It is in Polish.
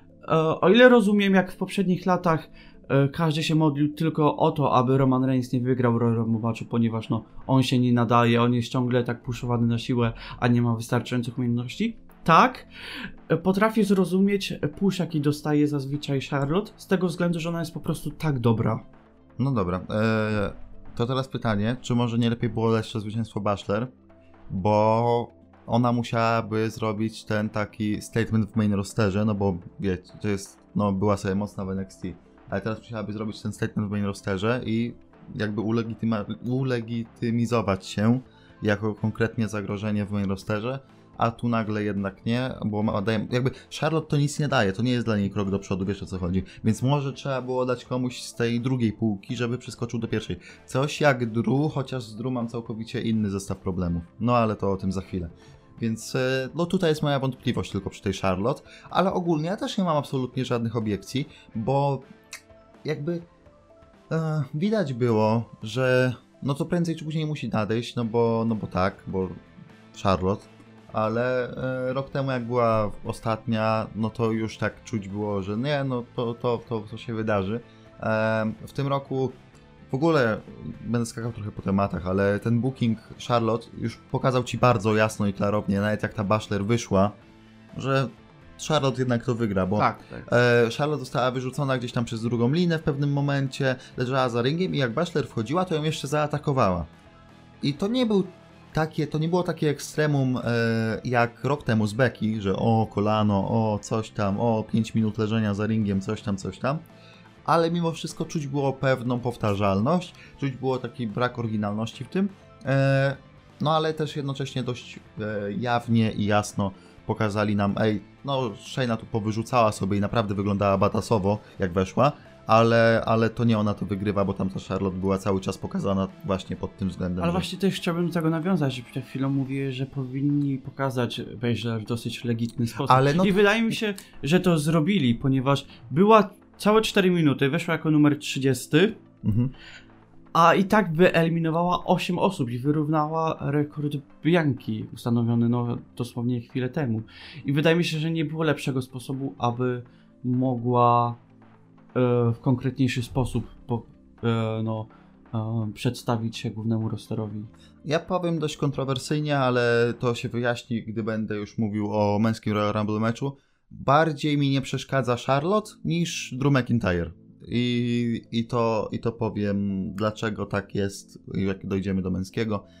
e, o ile rozumiem, jak w poprzednich latach e, każdy się modlił tylko o to, aby Roman Reigns nie wygrał Royal Rumble ponieważ no, on się nie nadaje, on jest ciągle tak puszowany na siłę, a nie ma wystarczających umiejętności. Tak, e, potrafię zrozumieć push, jaki dostaje zazwyczaj Charlotte, z tego względu, że ona jest po prostu tak dobra. No dobra. E, to teraz pytanie, czy może nie lepiej było dać zwycięstwo Baszler? Bo ona musiałaby zrobić ten taki statement w main rosterze, no bo wiecie, to jest, no była sobie mocna w NXT, ale teraz musiałaby zrobić ten statement w main rosterze i jakby ulegitymizować się jako konkretnie zagrożenie w main rosterze, a tu nagle jednak nie, bo daje, jakby Charlotte to nic nie daje, to nie jest dla niej krok do przodu, wiesz o co chodzi. Więc może trzeba było dać komuś z tej drugiej półki, żeby przeskoczył do pierwszej. Coś jak Drew, chociaż z Drew mam całkowicie inny zestaw problemów. No ale to o tym za chwilę. Więc e, no tutaj jest moja wątpliwość tylko przy tej Charlotte, ale ogólnie ja też nie mam absolutnie żadnych obiekcji, bo jakby e, widać było, że no to prędzej czy później musi nadejść, no bo, no bo tak, bo Charlotte, ale e, rok temu jak była ostatnia, no to już tak czuć było, że nie, no to, to, to, to się wydarzy. E, w tym roku w ogóle będę skakał trochę po tematach, ale ten booking Charlotte już pokazał ci bardzo jasno i klarownie, nawet jak ta Baszler wyszła, że Charlotte jednak to wygra, bo Tak, tak. E, Charlotte została wyrzucona gdzieś tam przez drugą linę w pewnym momencie, leżała za ringiem i jak Baszler wchodziła, to ją jeszcze zaatakowała. I to nie był takie, to nie było takie ekstremum e, jak rok temu z Becky, że o kolano, o coś tam, o 5 minut leżenia za ringiem, coś tam, coś tam. Ale mimo wszystko czuć było pewną powtarzalność, czuć było taki brak oryginalności w tym. E, no ale też jednocześnie dość e, jawnie i jasno pokazali nam, ej, no Shayna tu powyrzucała sobie i naprawdę wyglądała batasowo, jak weszła, ale, ale to nie ona to wygrywa, bo tam ta Charlotte była cały czas pokazana właśnie pod tym względem. Ale że- właśnie też chciałbym do tego nawiązać, że przed chwilą mówię, że powinni pokazać Baszler w dosyć legitny sposób. Ale no- I wydaje mi się, że to zrobili, ponieważ była całe 4 minuty, weszła jako numer 30, Mhm. a i tak wyeliminowała 8 osób i wyrównała rekord Bianki ustanowiony no, dosłownie chwilę temu. I wydaje mi się, że nie było lepszego sposobu, aby mogła e, w konkretniejszy sposób po, e, no, e, przedstawić się głównemu rosterowi. Ja powiem dość kontrowersyjnie, ale to się wyjaśni, gdy będę już mówił o męskim Royal Rumble meczu. Bardziej mi nie przeszkadza Charlotte niż Drew McIntyre. I, i, to, I to powiem, dlaczego tak jest, jak dojdziemy do męskiego.